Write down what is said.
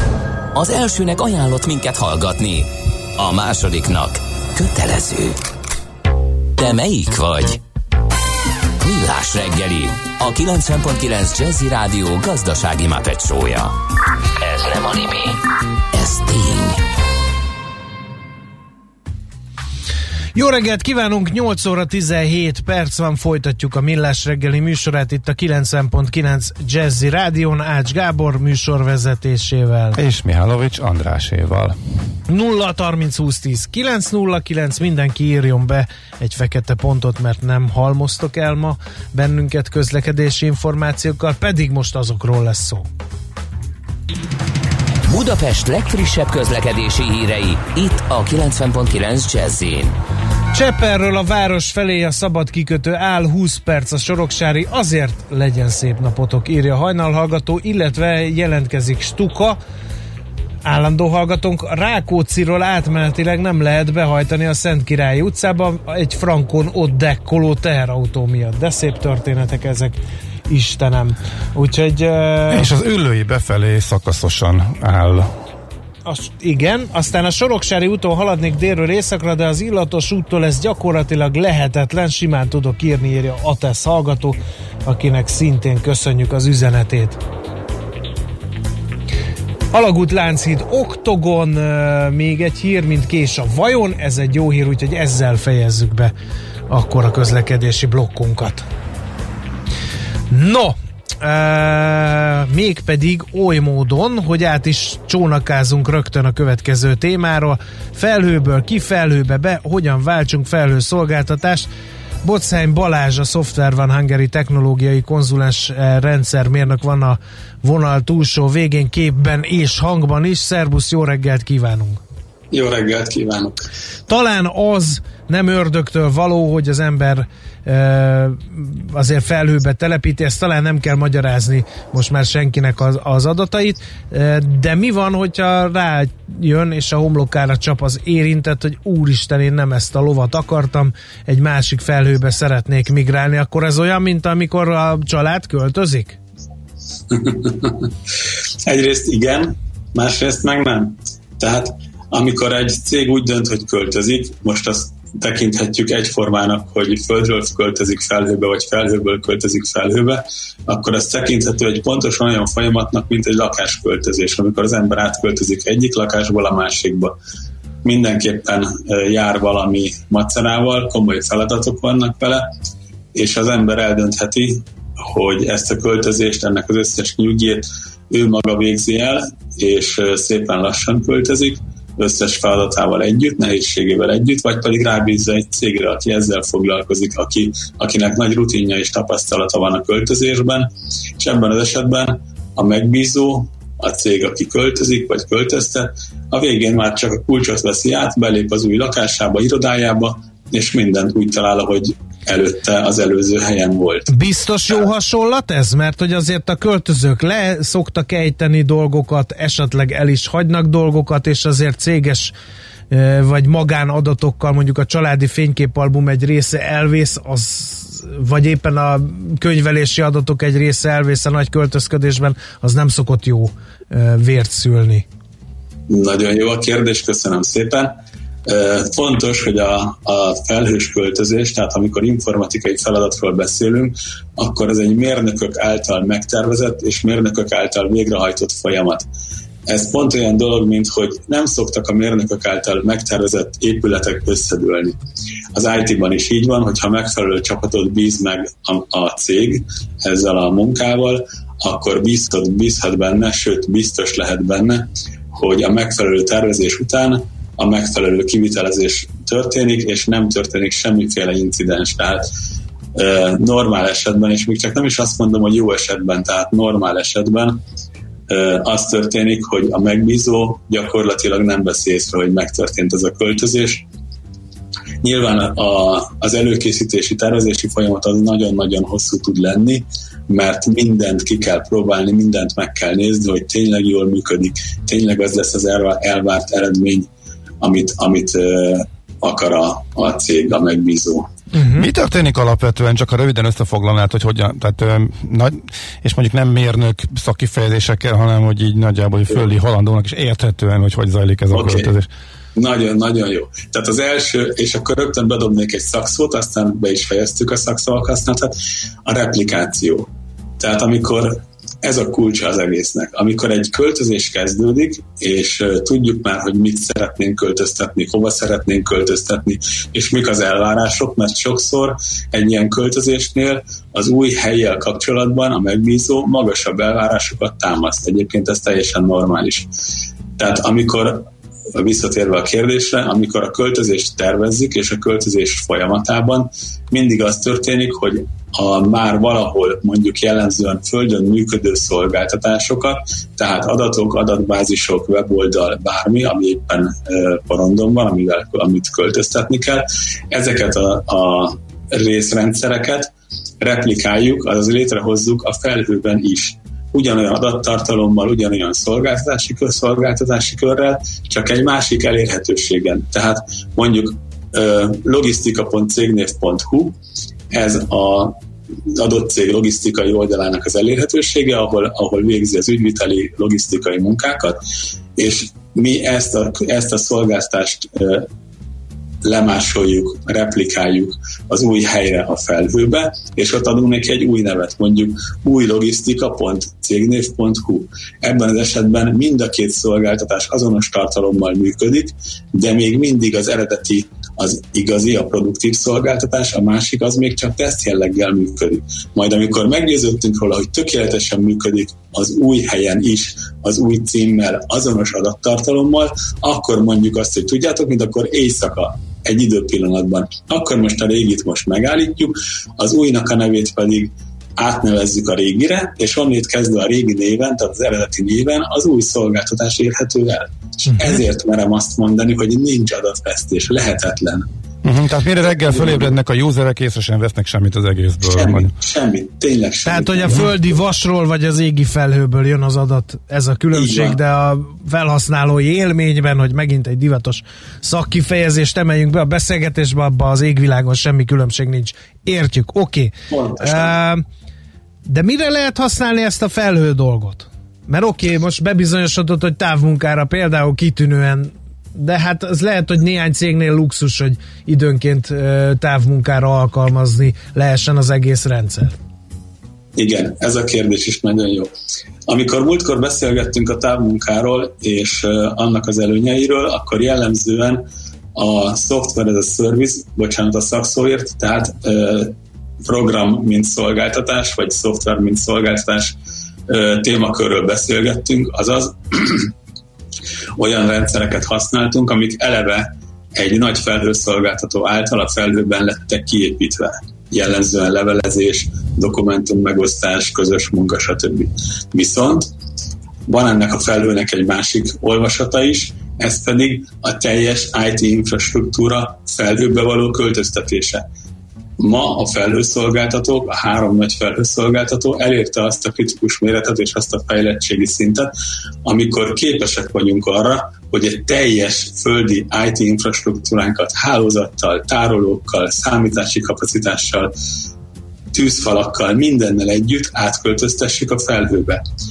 Az elsőnek ajánlott minket hallgatni, a másodiknak kötelező. Te melyik vagy? Millás reggeli, a 90.9 Jazzy Rádió gazdasági mapetsója. Ez nem animi, ez tény. Jó reggelt kívánunk, 8 óra 17 perc van, folytatjuk a Millás reggeli műsorát itt a 90.9 Jazzy Rádión, Ács Gábor műsorvezetésével. És Mihálovics Andráséval. 0 30 20 10 909, mindenki írjon be egy fekete pontot, mert nem halmoztok el ma bennünket közlekedési információkkal, pedig most azokról lesz szó. Budapest legfrissebb közlekedési hírei, itt a 90.9 jazz Cseperről a város felé a szabad kikötő áll 20 perc a Soroksári, azért legyen szép napotok, írja hajnalhallgató, illetve jelentkezik Stuka, állandó hallgatónk, Rákóciról átmenetileg nem lehet behajtani a Szent Királyi utcába egy frankon ott dekkoló teherautó miatt. De szép történetek ezek. Istenem. Úgyhogy... Uh, És az ülői befelé szakaszosan áll az, igen, aztán a Soroksári úton haladnék délről északra, de az illatos úttól ez gyakorlatilag lehetetlen, simán tudok írni, írja Atesz hallgató, akinek szintén köszönjük az üzenetét. Alagút Lánchíd Oktogon, még egy hír, mint kés a vajon, ez egy jó hír, úgyhogy ezzel fejezzük be akkor a közlekedési blokkunkat. No, Uh, mégpedig oly módon, hogy át is csónakázunk rögtön a következő témáról. Felhőből ki felhőbe be, hogyan váltsunk felhőszolgáltatást. Bocány Balázs, a Software Van Hungary technológiai konzulens rendszermérnök van a vonal túlsó végén képben és hangban is. Szerbusz, jó reggelt kívánunk! Jó reggelt kívánok! Talán az nem ördögtől való, hogy az ember azért felhőbe telepíti, ezt talán nem kell magyarázni most már senkinek az, az adatait, de mi van, hogyha rájön és a homlokára csap az érintett, hogy úristen, én nem ezt a lovat akartam, egy másik felhőbe szeretnék migrálni, akkor ez olyan, mint amikor a család költözik? Egyrészt igen, másrészt meg nem. Tehát amikor egy cég úgy dönt, hogy költözik, most azt tekinthetjük egyformának, hogy földről költözik felhőbe, vagy felhőből költözik felhőbe, akkor ez tekinthető egy pontosan olyan folyamatnak, mint egy lakásköltözés, amikor az ember átköltözik egyik lakásból a másikba. Mindenképpen jár valami macerával, komoly feladatok vannak vele, és az ember eldöntheti, hogy ezt a költözést, ennek az összes nyugét ő maga végzi el, és szépen lassan költözik, összes feladatával együtt, nehézségével együtt, vagy pedig rábízza egy cégre, aki ezzel foglalkozik, aki, akinek nagy rutinja és tapasztalata van a költözésben, és ebben az esetben a megbízó, a cég, aki költözik, vagy költöztet, a végén már csak a kulcsot veszi át, belép az új lakásába, irodájába, és mindent úgy talál, hogy előtte az előző helyen volt. Biztos jó hasonlat ez? Mert hogy azért a költözők le szoktak ejteni dolgokat, esetleg el is hagynak dolgokat, és azért céges vagy magánadatokkal, mondjuk a családi fényképalbum egy része elvész, az vagy éppen a könyvelési adatok egy része elvész a nagy költözködésben, az nem szokott jó vért szülni. Nagyon jó a kérdés, köszönöm szépen. Fontos, hogy a, a felhős költözés, tehát amikor informatikai feladatról beszélünk, akkor ez egy mérnökök által megtervezett és mérnökök által végrehajtott folyamat. Ez pont olyan dolog, mint hogy nem szoktak a mérnökök által megtervezett épületek összedőlni. Az IT-ban is így van, hogyha megfelelő csapatot bíz meg a, a cég ezzel a munkával, akkor bízhat, bízhat benne, sőt biztos lehet benne, hogy a megfelelő tervezés után a megfelelő kivitelezés történik, és nem történik semmiféle incidens. Tehát normál esetben, és még csak nem is azt mondom, hogy jó esetben, tehát normál esetben az történik, hogy a megbízó gyakorlatilag nem veszi észre, hogy megtörtént ez a költözés. Nyilván a, az előkészítési, tervezési folyamat az nagyon-nagyon hosszú tud lenni, mert mindent ki kell próbálni, mindent meg kell nézni, hogy tényleg jól működik, tényleg az lesz az elvárt eredmény, amit, amit akar a, a cég, a megbízó. Uh-huh. Mi történik alapvetően, csak a röviden összefoglalnád, hogy hogyan, tehát ö, nagy, és mondjuk nem mérnök szakifejezésekkel, hanem hogy így nagyjából földi halandónak is érthetően, hogy hogy zajlik ez a okay. költözés. Nagyon-nagyon jó. Tehát az első, és akkor rögtön bedobnék egy szakszót, aztán be is fejeztük a szakszavak használatát, a replikáció. Tehát amikor ez a kulcsa az egésznek. Amikor egy költözés kezdődik, és tudjuk már, hogy mit szeretnénk költöztetni, hova szeretnénk költöztetni, és mik az elvárások, mert sokszor egy ilyen költözésnél az új helyjel kapcsolatban a megbízó magasabb elvárásokat támaszt. Egyébként ez teljesen normális. Tehát amikor visszatérve a kérdésre, amikor a költözést tervezzük, és a költözés folyamatában mindig az történik, hogy a már valahol mondjuk jellemzően földön működő szolgáltatásokat, tehát adatok, adatbázisok, weboldal, bármi, ami éppen porondon van, amivel, amit költöztetni kell, ezeket a, a részrendszereket replikáljuk, azaz létrehozzuk a felhőben is ugyanolyan adattartalommal, ugyanolyan szolgáltatási, kör, körrel, csak egy másik elérhetőségen. Tehát mondjuk logistika.cégnév.hu, ez a adott cég logisztikai oldalának az elérhetősége, ahol, ahol végzi az ügyviteli logisztikai munkákat, és mi ezt a, ezt a szolgáltást lemásoljuk, replikáljuk az új helyre a felhőbe, és ott adunk neki egy új nevet, mondjuk új logisztika.cégnév.hu. Ebben az esetben mind a két szolgáltatás azonos tartalommal működik, de még mindig az eredeti az igazi, a produktív szolgáltatás, a másik az még csak teszt jelleggel működik. Majd amikor meggyőződtünk róla, hogy tökéletesen működik az új helyen is, az új címmel, azonos adattartalommal, akkor mondjuk azt, hogy tudjátok, mint akkor éjszaka egy időpillanatban. Akkor most a régit most megállítjuk, az újnak a nevét pedig átnevezzük a régire, és onnét kezdve a régi néven, tehát az eredeti néven az új szolgáltatás érhető el. És uh-huh. ezért merem azt mondani, hogy nincs adatvesztés, lehetetlen. Uh-huh, tehát mire reggel fölébrednek a userek, észre sem vesznek semmit az egészből. Semmi, semmi, tényleg semmi. Tehát, hogy a földi vasról vagy az égi felhőből jön az adat, ez a különbség, de a felhasználói élményben, hogy megint egy divatos szakkifejezést emeljünk be a beszélgetésbe, abban az égvilágon semmi különbség nincs. Értjük, oké. Okay. De mire lehet használni ezt a felhő dolgot? Mert oké, okay, most bebizonyosodott, hogy távmunkára például kitűnően de hát az lehet, hogy néhány cégnél luxus, hogy időnként távmunkára alkalmazni lehessen az egész rendszer. Igen, ez a kérdés is nagyon jó. Amikor múltkor beszélgettünk a távmunkáról és annak az előnyeiről, akkor jellemzően a software as a service, bocsánat a szakszóért, tehát program mint szolgáltatás, vagy szoftver mint szolgáltatás témakörről beszélgettünk, azaz olyan rendszereket használtunk, amik eleve egy nagy felhőszolgáltató által a felhőben lettek kiépítve. Jellemzően levelezés, dokumentum megosztás, közös munka, stb. Viszont van ennek a felhőnek egy másik olvasata is, ez pedig a teljes IT infrastruktúra felhőbe való költöztetése. Ma a felhőszolgáltatók, a három nagy felhőszolgáltató elérte azt a kritikus méretet és azt a fejlettségi szintet, amikor képesek vagyunk arra, hogy egy teljes földi IT infrastruktúránkat hálózattal, tárolókkal, számítási kapacitással, tűzfalakkal, mindennel együtt átköltöztessük a felhőbe.